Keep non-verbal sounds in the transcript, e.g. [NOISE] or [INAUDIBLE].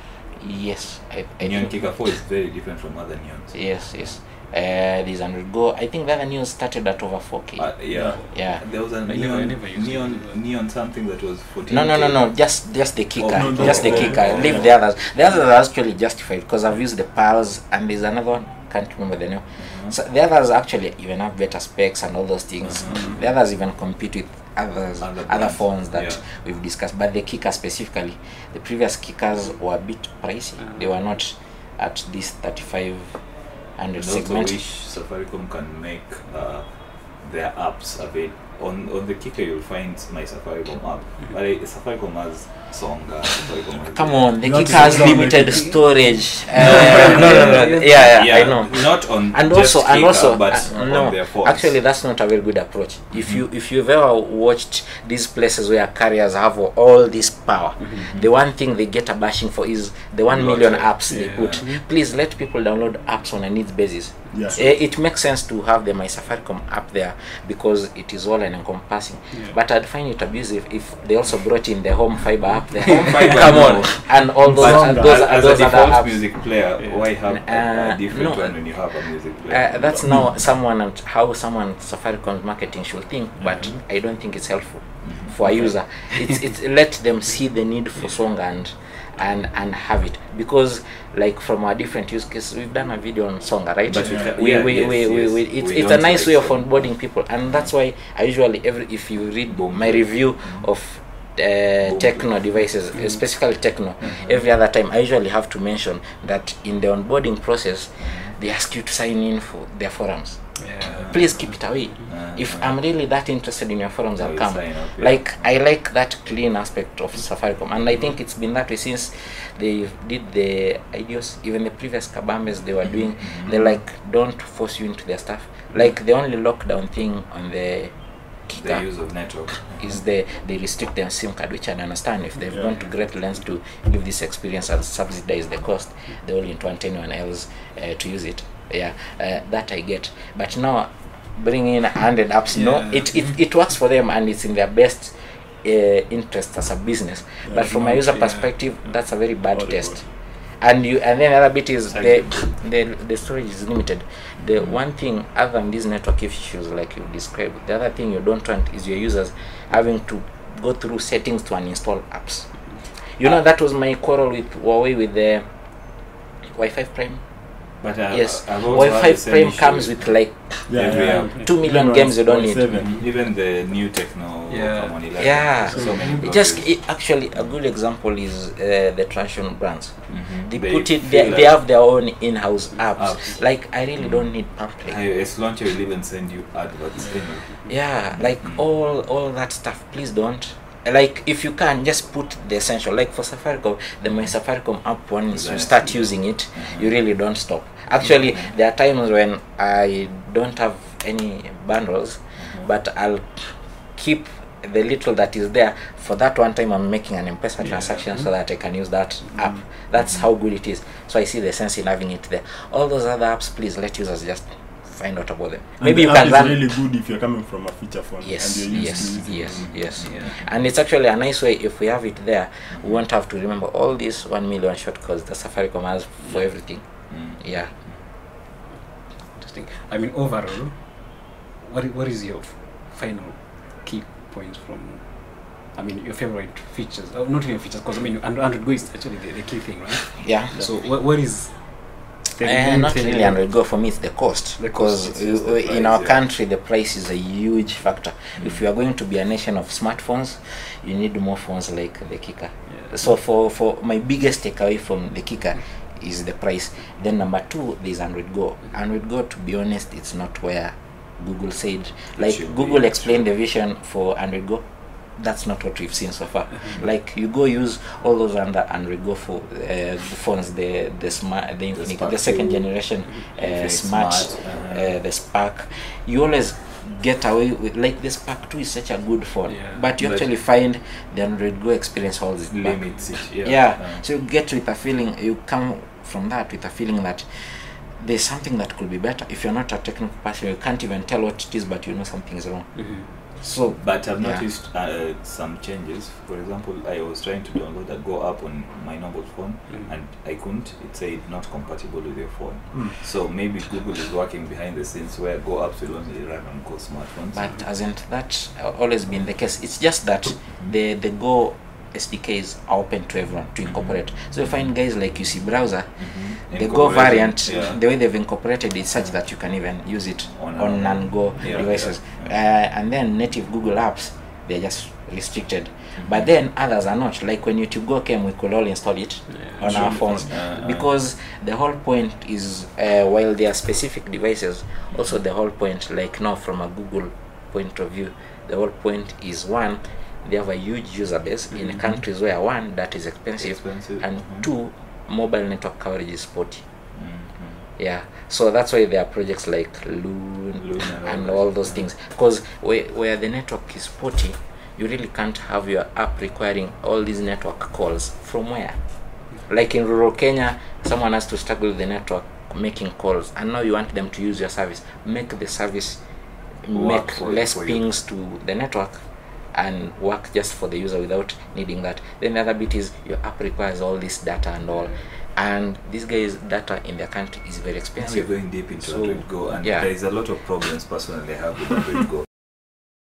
Yes, I, I neon kika 4 is very different from other neons Yes, yes. Uh, these hundred go. I think the other neon started at over 4k. uh, yeah yeah. there was a neon never neon neon something that was 14 No, no, no, no. Just, just the kicker. Oh, no, just the no, kicker. no, Leave no. the others. The others are actually justified because I've used the pals and there's another one. Can't remember the name. So the others actually even have better specs and all those things. Mhm. The others even compete with others, Other other, phones that yeah. we've discussed. But the kicker specifically, the previous kickers were a bit pricey. Mm-hmm. They were not at this 3500 And also segment. wish Safaricom can make uh, their apps available. On, on the Kicker, you'll find my Safaricom app. But uh, Safaricom has [LAUGHS] Songa, Safaricom has Come on, the Not kicker has limited storage. [LAUGHS] Uh, no, no, no. Yeah, yeah, I know. Not on and just also and Kicker, also but uh, on no their phones. actually that's not a very good approach if you if you've ever watched these places where carriers have all this power the one thing they get a bashing for is the one Lot million of- apps they yeah. put please let people download apps on a needs basis Yeah. Eh, it makes sense to have the my safaricom app there because it is all an encompassing Yeah. but i'd find it abusive if they also brought in the home fiber app there Home fiber, [LAUGHS] come on and all those But and as, those, as a other default apps music player, Yeah. why have a, Uh, a different no, one when you have a music player? Uh, that's now someone and how someone Safaricom's marketing should think, but Mhm. I don't think it's helpful Mhm. for a user. It's it's let them see the need for song and and and have it. Because like from our different use cases we've done a video on Songa right? But Yeah. we, yeah, we, yes, we, we, yes. we, it's, We it's a nice way of onboarding people. And that's why I usually every if you read my review of uh, techno devices uh, specifically techno every other time I usually have to mention that in the onboarding process they ask you to sign in for their forums Yeah. please keep it away Uh, if uh, i'm really that interested in your forums i'll come up, yeah. like i like that clean aspect of safaricom and i think it's been that way since they did the IDEOS even the previous kabambes they were doing they like don't force you into their stuff like the only lockdown thing on the the use of network. is the they restrict their sim card which i understand if they've Yeah. gone to great lengths to give this experience and subsidize the cost they will want anyone else uh, to use it yeah uh, that i get. But now bringing in 100 apps no it, it it works for them and it's in their best uh, interest as a business. Yeah, but from a user yeah. perspective that's a very bad Horrible. test. And you and then the other bit is the, the the storage is limited. The one thing other than these network issues like you described the other thing you don't want is your users having to go through settings to uninstall apps. You know that was my quarrel with huawei with the Y5 Prime But uh, yes I've wi-fi the same prime comes with with like Every yeah. app. two million Even games you don't need even the new Tecno Yeah. from 11. Yeah. So many It just it, actually a good example is uh, the traditional brands Mhm. they, They put it feel they, they have their own in-house apps, Apps. like i really don't need PalmPlay. iOS launcher will even send you adverts. yeah like Mm. all all that stuff please don't like if you can just put the essential like for safaricom the my safaricom app once you start using it Mhm. you really don't stop actually Mhm. there are times when i don't have any bundles Mhm. but i'll keep the little that is there for that one time i'm making an m-pesa Yeah. transaction so that i can use that app that's how good it is so i see the sense in having it there all those other apps please let users just find out about them And maybe the you app can is run really good if you're coming from a feature phone Yes, and you're used yes, to yes, it. yes. Yeah. And it's actually a nice way if we have it there, we won't have to remember all these one million shortcuts that Safaricom has for everything. Mm. Yeah. Interesting. I mean, overall, what what is your final key points from? I mean, your favorite features. Oh, not even features, because I mean, Android Android Go is actually the, the key thing, right? Yeah. So, what, what is? Uh, not really hundred Go for me it's the cost The because cost, uh, in our yeah. country the price is a huge factor. If you are going to be a nation of smartphones, you need more phones like the Kika. Yeah. So for for my biggest takeaway from the Kika is the price. Then number two, there's Android Go. Android Go, to be honest, it's not where Google said. Like Google explained the vision for Android Go. That's not what we've seen so far. Like you go use all those under Android Go for uh, phones, the the smart, the the, Spark second 2, generation uh, smart, Smart, uh-huh. uh, the Spark. You always get away with like the Spark 2 is such a good phone Yeah. but you But- actually find the Android Go experience holds it back. it. yeah, Yeah. Uh, so you get with a feeling you come from that with a feeling that there's something that could be better if you're not a technical person you can't even tell what it is but you know something's wrong Mhm. So But I've Yeah. noticed uh, some changes. For example, I was trying to download a Go app on my normal phone, Mhm. and I couldn't. It said not compatible with your phone. Mm. So maybe Google is working behind the scenes where Go apps will only run on Go smartphones. but hasn't that always been the case it's just that the the go sdks are open to everyone to incorporate. So you find guys like uc browser Mhm. the go variant. yeah. the way they've incorporated it such that you can even use it On on, non-go yeah, devices. yeah, Uh, and then native google apps they're just restricted. But then others are not. Like when youtube go came we could all install it Yeah, on our sure. phones. Uh, because the whole point is uh, while there are specific devices also the whole point like now from a google point of view the whole point is one they have a huge user base in Mhm. countries where one that is expensive, Expensive. and Mhm. two mobile network coverage is spotty Mhm. yeah so that's why there are projects like loon, Loon and all and all those things because where, where the network is spotty you really can't have your app requiring all these network calls from where like in rural kenya someone has to struggle with the network making calls and now you want them to use your service make the service Work make less for you. pings to the network and work just for the user without needing that then the other bit is your app requires all this data and all and these guys data in their country is very Now we're going deep into So, Android Go, and yeah. there is a lot of problems personally I have with Android Go. [LAUGHS]